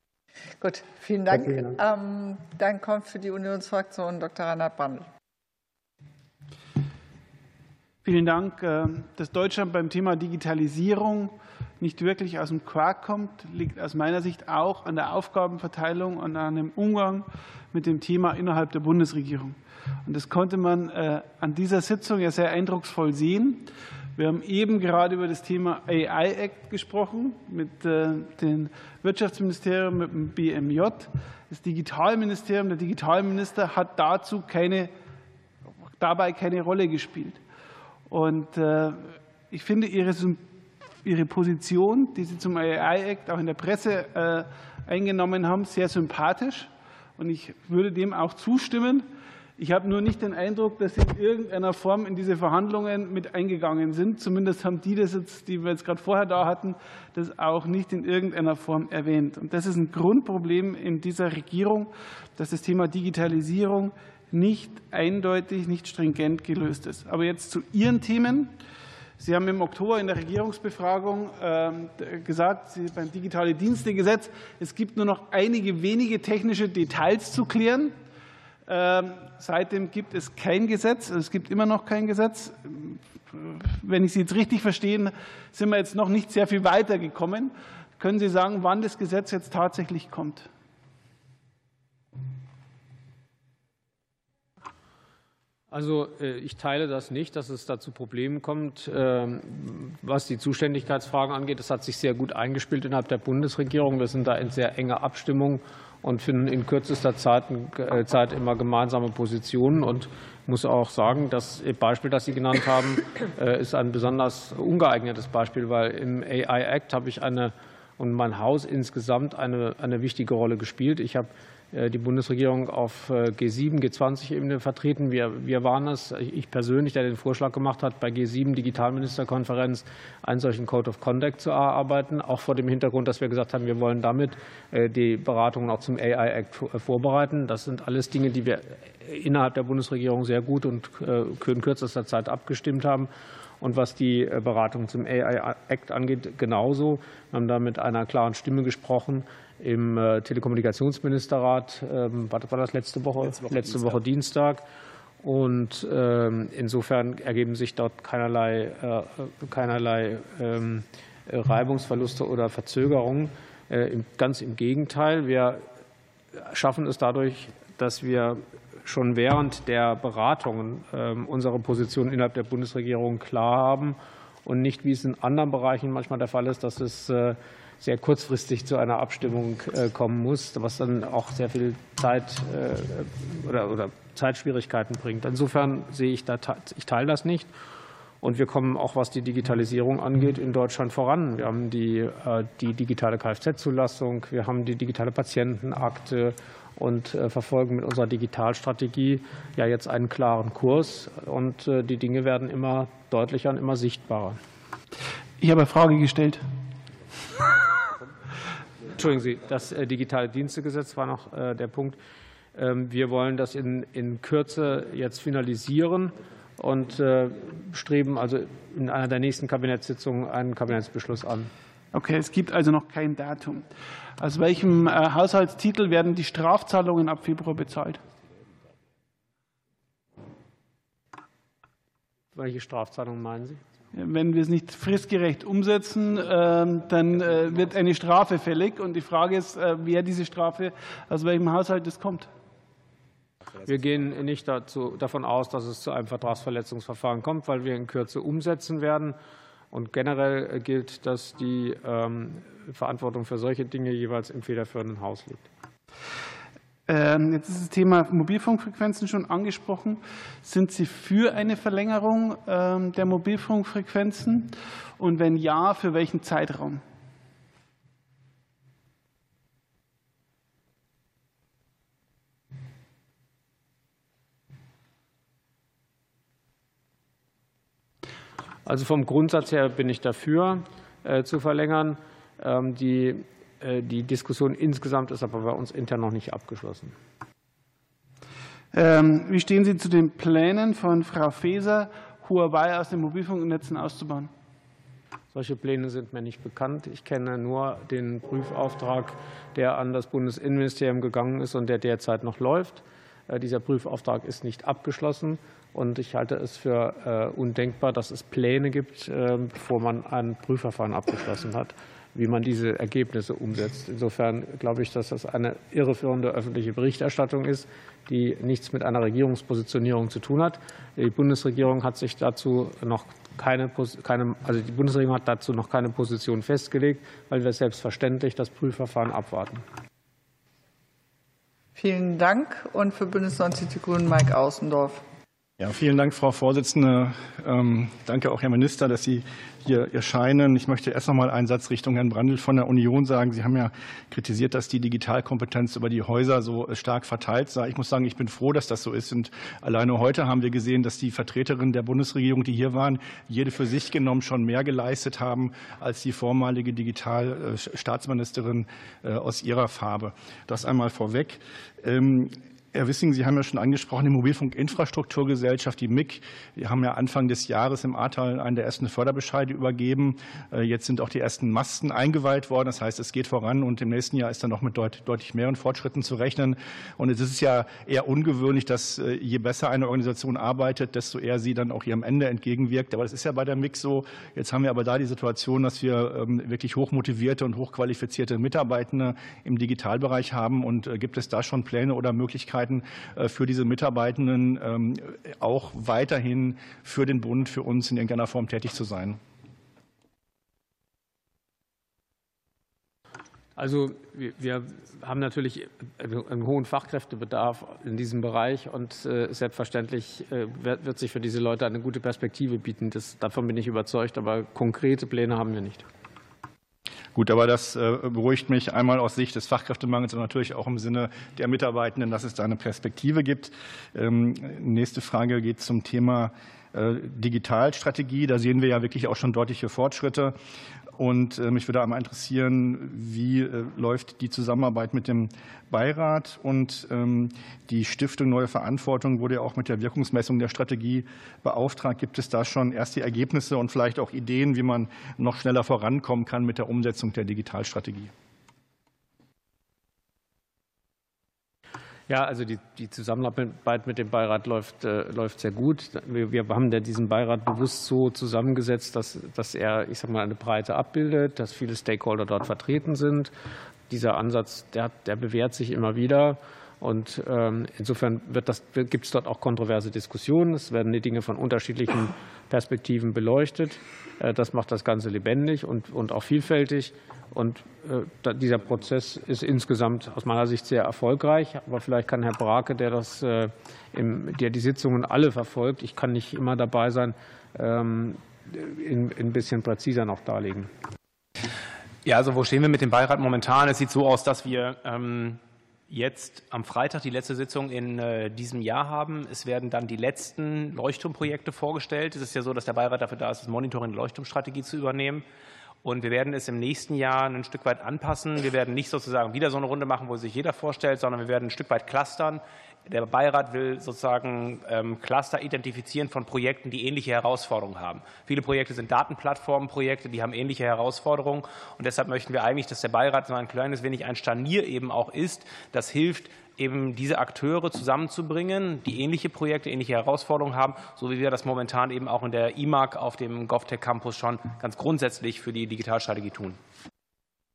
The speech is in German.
Gut, vielen Dank. Ähm, dann kommt für die Unionsfraktion Dr. Reinhard Brandl. Vielen Dank. Ähm, dass Deutschland beim Thema Digitalisierung nicht wirklich aus dem Quark kommt, liegt aus meiner Sicht auch an der Aufgabenverteilung und an dem Umgang mit dem Thema innerhalb der Bundesregierung. Und das konnte man äh, an dieser Sitzung ja sehr eindrucksvoll sehen. Wir haben eben gerade über das Thema AI Act gesprochen mit äh, dem Wirtschaftsministerium, mit dem BMJ. Das Digitalministerium, der Digitalminister hat dazu keine, dabei keine Rolle gespielt. Und äh, ich finde Ihre, Ihre Position, die Sie zum AI Act auch in der Presse eingenommen haben, sehr sympathisch. Und ich würde dem auch zustimmen. Ich habe nur nicht den Eindruck, dass Sie in irgendeiner Form in diese Verhandlungen mit eingegangen sind. Zumindest haben die das jetzt, die wir jetzt gerade vorher da hatten, das auch nicht in irgendeiner Form erwähnt. Und das ist ein Grundproblem in dieser Regierung, dass das Thema Digitalisierung nicht eindeutig, nicht stringent gelöst ist. Aber jetzt zu Ihren Themen. Sie haben im Oktober in der Regierungsbefragung ähm, gesagt, beim Digitale Dienstegesetz, es gibt nur noch einige wenige technische Details zu klären. Ähm, seitdem gibt es kein Gesetz. Es gibt immer noch kein Gesetz. Wenn ich Sie jetzt richtig verstehe, sind wir jetzt noch nicht sehr viel weiter gekommen. Können Sie sagen, wann das Gesetz jetzt tatsächlich kommt? Also äh, ich teile das nicht, dass es da zu Problemen kommt, ähm, was die Zuständigkeitsfragen angeht. Das hat sich sehr gut eingespielt innerhalb der Bundesregierung. Wir sind da in sehr enger Abstimmung und finden in kürzester Zeit, äh, immer gemeinsame Positionen. Und muss auch sagen, das Beispiel, das Sie genannt haben, äh, ist ein besonders ungeeignetes Beispiel, weil im AI Act habe ich eine und mein Haus insgesamt eine, eine wichtige Rolle gespielt. Ich habe die Bundesregierung auf äh, G7, G20-Ebene vertreten. Wir, wir waren es, ich persönlich, der den Vorschlag gemacht hat, bei G7 Digitalministerkonferenz einen solchen Code of Conduct zu erarbeiten, auch vor dem Hintergrund, dass wir gesagt haben, wir wollen damit äh, die Beratungen auch zum AI Act vorbereiten. Das sind alles Dinge, die wir innerhalb der Bundesregierung sehr gut und in kürzester Zeit abgestimmt haben. Und was die Beratung zum AI Act angeht, genauso. Wir haben da mit einer klaren Stimme gesprochen im äh, Telekommunikationsministerrat, ähm, war das letzte Woche? Letzte Woche, letzte Woche Dienstag. Und ähm, insofern ergeben sich dort keinerlei, äh, keinerlei ähm, Reibungsverluste oder Verzögerungen. Äh, ganz im Gegenteil, wir schaffen es dadurch, dass wir schon während der Beratungen unsere Position innerhalb der Bundesregierung klar haben und nicht, wie es in anderen Bereichen manchmal der Fall ist, dass es sehr kurzfristig zu einer Abstimmung äh, kommen muss, was dann auch sehr viel Zeit äh, oder, oder Zeitschwierigkeiten bringt. Insofern sehe ich da, ich teile das nicht. Und wir kommen auch, was die Digitalisierung angeht, in Deutschland voran. Wir haben die, äh, die digitale Kfz-Zulassung, wir haben die digitale Patientenakte und verfolgen mit unserer Digitalstrategie ja jetzt einen klaren Kurs. Und die Dinge werden immer deutlicher und immer sichtbarer. Ich habe eine Frage gestellt. Entschuldigen Sie, das äh, digitale Dienstegesetz war noch äh, der Punkt. Ähm, wir wollen das in, in Kürze jetzt finalisieren und äh, streben also in einer der nächsten Kabinettssitzungen einen Kabinettsbeschluss an. Okay, es gibt also noch kein Datum. Aus welchem Haushaltstitel werden die Strafzahlungen ab Februar bezahlt? Welche Strafzahlungen meinen Sie? Wenn wir es nicht fristgerecht umsetzen, ähm, dann äh, wird eine Strafe fällig. Und die Frage ist, äh, wer diese Strafe, aus welchem Haushalt es kommt. Wir gehen nicht dazu, davon aus, dass es zu einem Vertragsverletzungsverfahren kommt, weil wir in Kürze umsetzen werden. Und generell gilt, dass die ähm, Verantwortung für solche Dinge jeweils im federführenden Haus liegt. Ähm, jetzt ist das Thema Mobilfunkfrequenzen schon angesprochen. Sind Sie für eine Verlängerung ähm, der Mobilfunkfrequenzen? Und wenn ja, für welchen Zeitraum? Also vom Grundsatz her bin ich dafür, äh, zu verlängern. Ähm, die die Diskussion insgesamt ist aber bei uns intern noch nicht abgeschlossen. Ähm, wie stehen Sie zu den Plänen von Frau Faeser, Huawei aus den Mobilfunknetzen auszubauen? Solche Pläne sind mir nicht bekannt. Ich kenne nur den Prüfauftrag, der an das Bundesinnenministerium gegangen ist und der derzeit noch läuft. Äh, dieser Prüfauftrag ist nicht abgeschlossen. Und ich halte es für äh, undenkbar, dass es Pläne gibt, bevor man ein Prüfverfahren abgeschlossen hat, wie man diese Ergebnisse umsetzt. Insofern glaube ich, dass das eine irreführende öffentliche Berichterstattung ist, die nichts mit einer Regierungspositionierung zu tun hat. Die Bundesregierung hat sich dazu noch keine, keine, also die Bundesregierung hat dazu noch keine Position festgelegt, weil wir selbstverständlich das Prüfverfahren abwarten. Vielen Dank. Und für Bündnis 90 Die Grünen Mike Außendorf. Ja, vielen Dank, Frau Vorsitzende. Ähm, danke auch, Herr Minister, dass Sie hier erscheinen. Ich möchte erst noch mal einen Satz Richtung Herrn Brandl von der Union sagen. Sie haben ja kritisiert, dass die Digitalkompetenz über die Häuser so stark verteilt sei. Ich muss sagen, ich bin froh, dass das so ist. Und alleine heute haben wir gesehen, dass die Vertreterinnen der Bundesregierung, die hier waren, jede für sich genommen schon mehr geleistet haben als die vormalige Digitalstaatsministerin äh, aus ihrer Farbe. Das einmal vorweg. Herr Wissing, Sie haben ja schon angesprochen, die Mobilfunkinfrastrukturgesellschaft, die MIG, die haben ja Anfang des Jahres im Ahrtal einen der ersten Förderbescheide übergeben. Äh, jetzt sind auch die ersten Masten eingeweiht worden. Das heißt, es geht voran und im nächsten Jahr ist dann noch mit deutlich mehreren Fortschritten zu rechnen. Und es ist ja eher ungewöhnlich, dass äh, je besser eine Organisation arbeitet, desto eher sie dann auch ihrem Ende entgegenwirkt. Aber das ist ja bei der MIG so. Jetzt haben wir aber da die Situation, dass wir ähm, wirklich hochmotivierte und hochqualifizierte Mitarbeitende im Digitalbereich haben. Und äh, gibt es da schon Pläne oder Möglichkeiten, Möglichkeiten äh, für diese Mitarbeitenden ähm, auch weiterhin für den Bund, für uns in irgendeiner Form tätig zu sein? Also wir haben natürlich einen hohen Fachkräftebedarf in diesem Bereich und äh, selbstverständlich äh, wird sich für diese Leute eine gute Perspektive bieten. Das, davon bin ich überzeugt, aber konkrete Pläne haben wir nicht. Gut, aber das äh, beruhigt mich einmal aus Sicht des Fachkräftemangels und natürlich auch im Sinne der Mitarbeitenden, dass es da eine Perspektive gibt. Ähm, nächste Frage geht zum Thema Digitalstrategie. Da sehen wir ja wirklich auch schon deutliche Fortschritte. Und äh, mich würde einmal interessieren, wie äh, läuft die Zusammenarbeit mit dem Beirat und ähm, die Stiftung Neue Verantwortung wurde ja auch mit der Wirkungsmessung der Strategie beauftragt. Gibt es da schon erste Ergebnisse und vielleicht auch Ideen, wie man noch schneller vorankommen kann mit der Umsetzung der Digitalstrategie? Ja, also die, die Zusammenarbeit mit dem Beirat läuft, äh, läuft sehr gut. Wir, wir haben ja diesen Beirat bewusst so zusammengesetzt, dass, dass er, ich sag mal, eine Breite abbildet, dass viele Stakeholder dort vertreten sind. Dieser Ansatz, der, der bewährt sich immer wieder. Und ähm, insofern gibt es dort auch kontroverse Diskussionen. Es werden die Dinge von unterschiedlichen Perspektiven beleuchtet. Äh, das macht das Ganze lebendig und, und auch vielfältig. Und äh, dieser Prozess ist insgesamt aus meiner Sicht sehr erfolgreich. Aber vielleicht kann Herr Brake, der, das, äh, der die Sitzungen alle verfolgt, ich kann nicht immer dabei sein, ähm, ein bisschen präziser noch darlegen. Ja, also wo stehen wir mit dem Beirat momentan? Es sieht so aus, dass wir ähm, jetzt am Freitag die letzte Sitzung in äh, diesem Jahr haben. Es werden dann die letzten Leuchtturmprojekte vorgestellt. Es ist ja so, dass der Beirat dafür da ist, das Monitoring der Leuchtturmstrategie zu übernehmen. Und wir werden es im nächsten Jahr ein Stück weit anpassen. Wir werden nicht sozusagen wieder so eine Runde machen, wo sich jeder vorstellt, sondern wir werden ein Stück weit clustern. Der Beirat will sozusagen ähm, Cluster identifizieren von Projekten, die ähnliche Herausforderungen haben. Viele Projekte sind Datenplattformenprojekte, die haben ähnliche Herausforderungen. Und deshalb möchten wir eigentlich, dass der Beirat so ein kleines wenig ein Stanier eben auch ist. Das hilft, eben diese Akteure zusammenzubringen, die ähnliche Projekte, ähnliche Herausforderungen haben, so wie wir das momentan eben auch in der IMAG auf dem GovTech Campus schon ganz grundsätzlich für die Digitalstrategie tun.